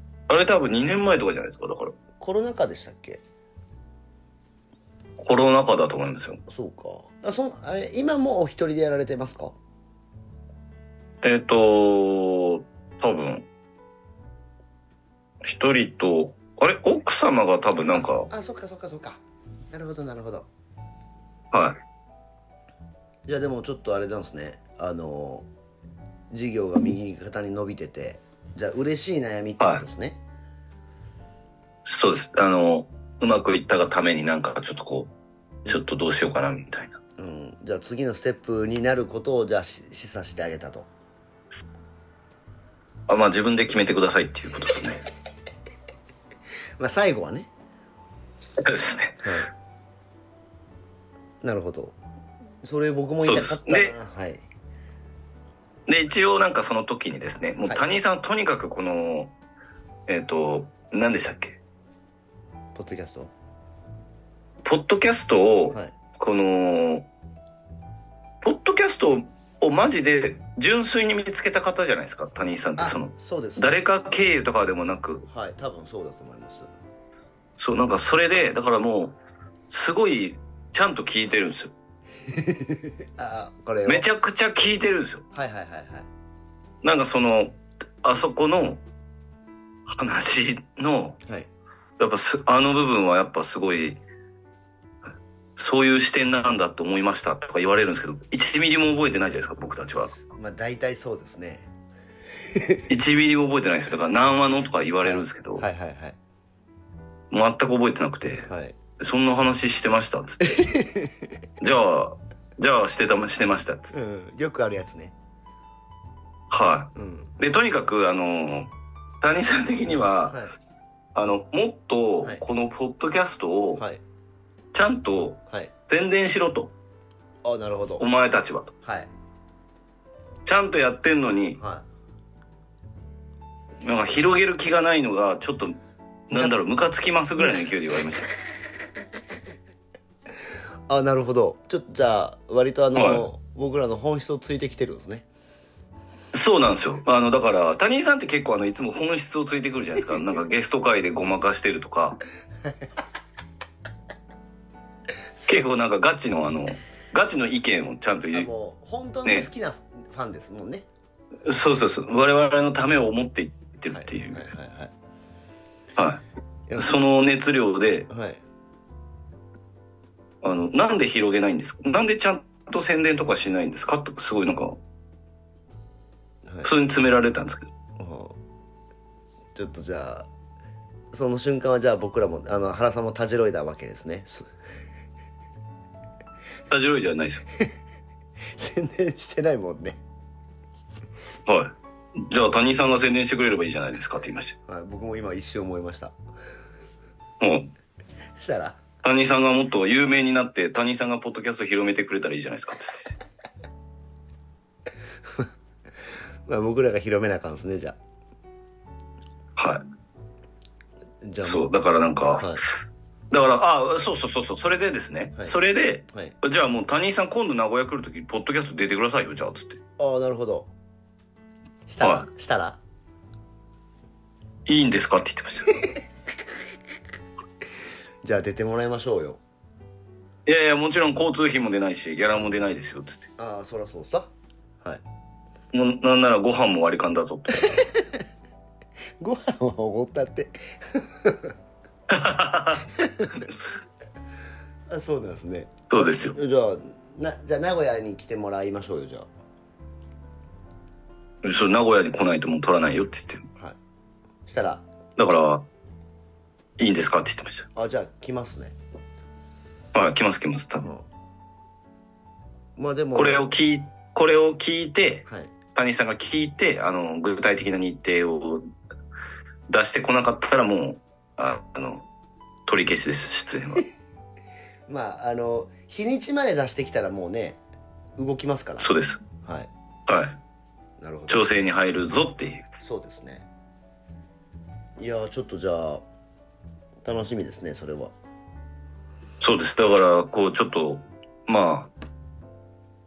あれ多分2年前とかじゃないですか。だから、コロナ禍でしたっけコロナ禍だと思うんですよ。そうかあそんあれ今もお一人でやられてますかえっ、と、多分、一人と、あれ奥様が多分なんか、あそっかそっかそっかなるほどなるほどはいやでもちょっとあれなんですねあの事業が右肩に伸びててじゃあ嬉しい悩みってことですね、い、そうです。あの、うまくいったがためになんかちょっとこう、ちょっとどうしようかなみたいな。うん、じゃあ次のステップになることをじゃあし示唆してあげたとあ、まあ自分で決めてくださいっていうこと ですね。まあ最後はね、そうですね。なるほどそれ僕も言いたかったそうですなはいで、一応なんかその時にですね、もう谷井さんはとにかくこの、えっ、と、何でしたっけポッドキャストポッドキャストを、はいこの、ポッドキャストをマジで純粋に見つけた方じゃないですか、谷井さんってあその、そうです誰か経由とかでもなく、はい多分そうだと思いますそう、なんかそれで、だからもう、すごい、ちゃんと聞いてるんですよ。あこれをめちゃくちゃ聞いてるんですよ。はいはいはいはいなんかその、あそこの話の、はいやっぱす、あの部分はやっぱすごい、そういう視点なんだと思いましたとか言われるんですけど、1ミリも覚えてないじゃないですか、僕たちは。まあ大体そうですね1ミリも覚えてないですよ。だから何話のとか言われるんですけど、はいはいはい全く覚えてなくて、はいそんな話してましたっ つって。じゃあ、じゃあしてたま、してましたっつって。うんよくあるやつねはうんい。で、とにかく、あの、谷さん的には、はあの、もっとはい、このポッドキャストいを、はいちゃんとはい宣伝しろと。あなるほどお前たちはと。はいちゃんとやってんのに、はなんか広げる気がないのが、ちょっと、なんだろう、ムカつきますぐらいの勢いで言われました。いあなるほどちょっとじゃあ割とあの、は僕らの本質をついてきてるんですねそうなんですよ。あの、だから、谷井さんって結構あの、いつも本質をついてくるじゃないですか。 なんかゲスト会でごまかしてると か。結構なんかガチのあの、ガチの意見をちゃんとあ言もう本当に好きなファンですもんねう。そうそうそう。我々のためを思っていってるっていう。ははいい。はいはいいやその熱量で、はいあの、なんで広げないんですかなんでちゃんと宣伝とかしないんですかとか、すごいなんか、はい普通に詰められたんですけど。うんちょっとじゃあその瞬間はじゃあ僕らもあの原さんもたじろいだわけですねす スタジオではないですよ。宣伝してないもんね、はい。じゃあ谷井さんが宣伝してくれればいいじゃないですかって言いましはい、僕も今一瞬思いましたた。もうん。したら谷井さんがもっと有名になって谷井さんがポッドキャストを広めてくれたらいいじゃないですかってまあ、僕らが広めなあかんですねじゃはあじいゃあそうだだからなんか、はだからああそうそうそうそうそれでですね、はいそれでい、はい、じゃあもう谷井さん今度名古屋来る時ポッドキャスト出てくださいよじゃあつってああなるほどしたら、はしたらいいんですかって言ってま したじゃあ出てもらいましょうよいやいやもちろん交通費も出ないしギャラも出ないですよつってああそらそうさはいもうなんならご飯も割り勘だぞって ご飯はおごったってあそうなんですねそうですよじゃあなじゃあ名古屋に来てもらいましょうよじゃそう名古屋に来ないともう取らないよって言ってあはいしたらだからいいんですかって言ってましあじゃあ来ますね、たはい来ます来ます多う分ん、まあでもこれを聞いこれを聞いて、はい谷さんが聞いてあの具体的な日程を出してこなかったらもうああの取り消しです出演はまああの日にちまで出してきたらもうね動きますからそうですはいはいなるほど調整に入るぞっていうそうですねいやーちょっとじゃあ楽しみですねそれはそうですだからこうちょっとまあ